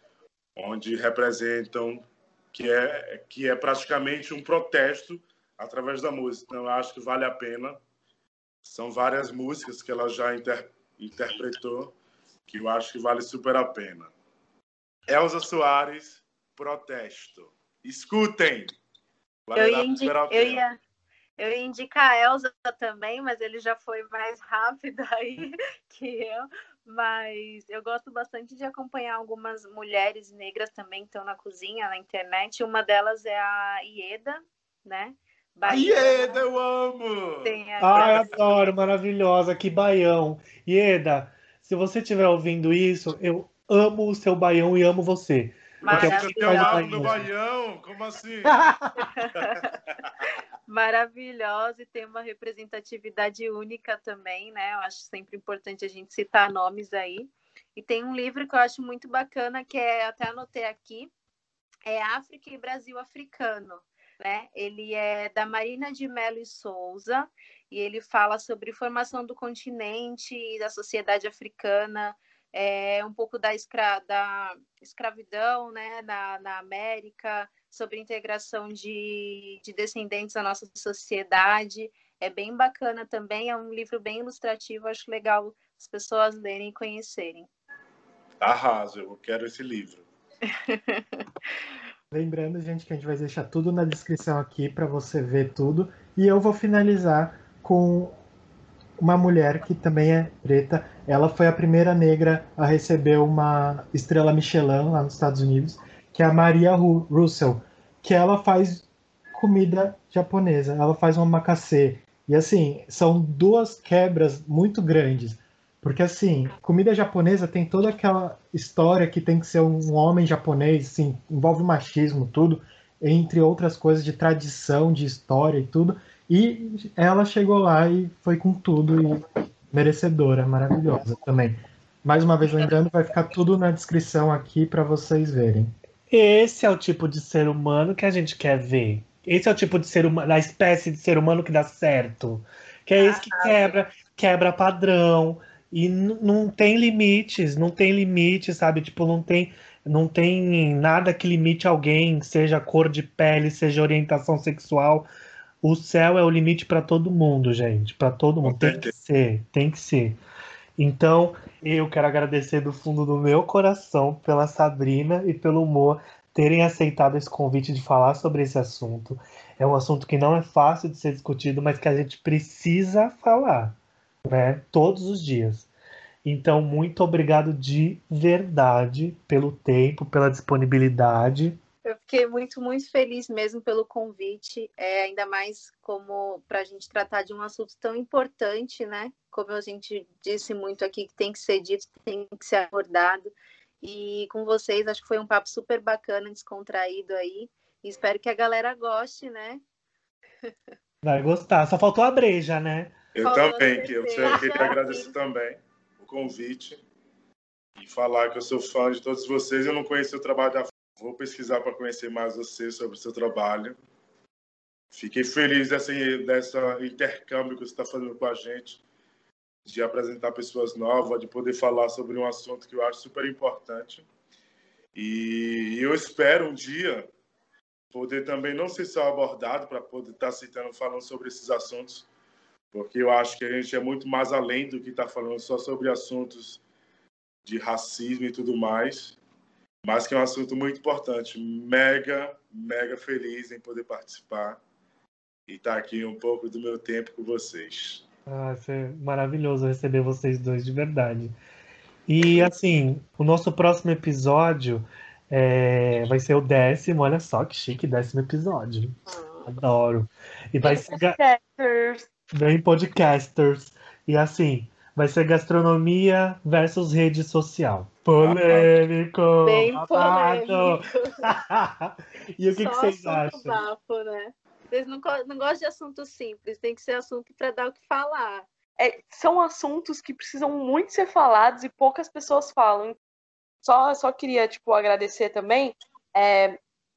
onde representam que é, que é praticamente um protesto através da música. Então, eu acho que vale a pena. São várias músicas que ela já inter, interpretou que eu acho que vale super a pena. Elza Soares, protesto. Escutem! Eu ia, eu, ia, eu ia indicar a Elza também, mas ele já foi mais rápido aí que eu. Mas eu gosto bastante de acompanhar algumas mulheres negras também que estão na cozinha, na internet. Uma delas é a Ieda, né? Baiana. Ieda, eu amo! Ai, adoro, maravilhosa, que baião. Ieda, se você estiver ouvindo isso, eu amo o seu baião e amo você. Maravilhosa. no Baião, como assim? Maravilhosa e tem uma representatividade única também, né? Eu acho sempre importante a gente citar nomes aí. E tem um livro que eu acho muito bacana, que é, até anotei aqui, é África e Brasil Africano. Né? Ele é da Marina de Mello e Souza e ele fala sobre formação do continente e da sociedade africana, é, um pouco da, escra da escravidão né, na, na América, sobre integração de, de descendentes da nossa sociedade. É bem bacana também, é um livro bem ilustrativo, acho legal as pessoas lerem e conhecerem. Arraso, eu quero esse livro. Lembrando, gente, que a gente vai deixar tudo na descrição aqui para você ver tudo. E eu vou finalizar com uma mulher que também é preta. Ela foi a primeira negra a receber uma estrela Michelin lá nos Estados Unidos, que é a Maria Russell, que ela faz comida japonesa. Ela faz uma macaxê. E assim, são duas quebras muito grandes. Porque assim, comida japonesa tem toda aquela história que tem que ser um homem japonês, assim, envolve machismo, tudo, entre outras coisas de tradição, de história e tudo. E ela chegou lá e foi com tudo e merecedora, maravilhosa também. Mais uma vez lembrando, vai ficar tudo na descrição aqui para vocês verem. Esse é o tipo de ser humano que a gente quer ver. Esse é o tipo de ser humano, da espécie de ser humano que dá certo. Que é esse que quebra, quebra padrão e não tem limites, não tem limite, sabe? Tipo, não tem não tem nada que limite alguém, seja cor de pele, seja orientação sexual. O céu é o limite para todo mundo, gente. Para todo mundo. Tem que ser, tem que ser. Então, eu quero agradecer do fundo do meu coração pela Sabrina e pelo Mo terem aceitado esse convite de falar sobre esse assunto. É um assunto que não é fácil de ser discutido, mas que a gente precisa falar, né? Todos os dias. Então, muito obrigado de verdade pelo tempo, pela disponibilidade. Eu fiquei muito, muito feliz mesmo pelo convite, é, ainda mais como para a gente tratar de um assunto tão importante, né? Como a gente disse muito aqui, que tem que ser dito, tem que ser abordado. E com vocês, acho que foi um papo super bacana, descontraído aí. E espero que a galera goste, né? Vai gostar. Só faltou a breja, né? Eu faltou também, que eu queria agradecer também o convite e falar que eu sou fã de todos vocês. Eu não conheci o trabalho da Vou pesquisar para conhecer mais você sobre o seu trabalho. Fiquei feliz dessa intercâmbio que você está fazendo com a gente, de apresentar pessoas novas, de poder falar sobre um assunto que eu acho super importante. E eu espero um dia poder também não ser só abordado para poder estar tá citando, falando sobre esses assuntos, porque eu acho que a gente é muito mais além do que está falando só sobre assuntos de racismo e tudo mais, mas que é um assunto muito importante. Mega, mega feliz em poder participar e estar tá aqui um pouco do meu tempo com vocês. Ah, é maravilhoso receber vocês dois de verdade. E assim, o nosso próximo episódio é, vai ser o décimo, olha só que chique, décimo episódio. Adoro. E vai ser. Podcasters. Bem podcasters. E assim, vai ser gastronomia versus rede social. Polêmico! Bem polêmico. e o que, que vocês acham? Bafo, né? Vocês não, não gostam de assunto simples, tem que ser assunto para dar o que falar. É, são assuntos que precisam muito ser falados e poucas pessoas falam. Só, só queria tipo, agradecer também. É,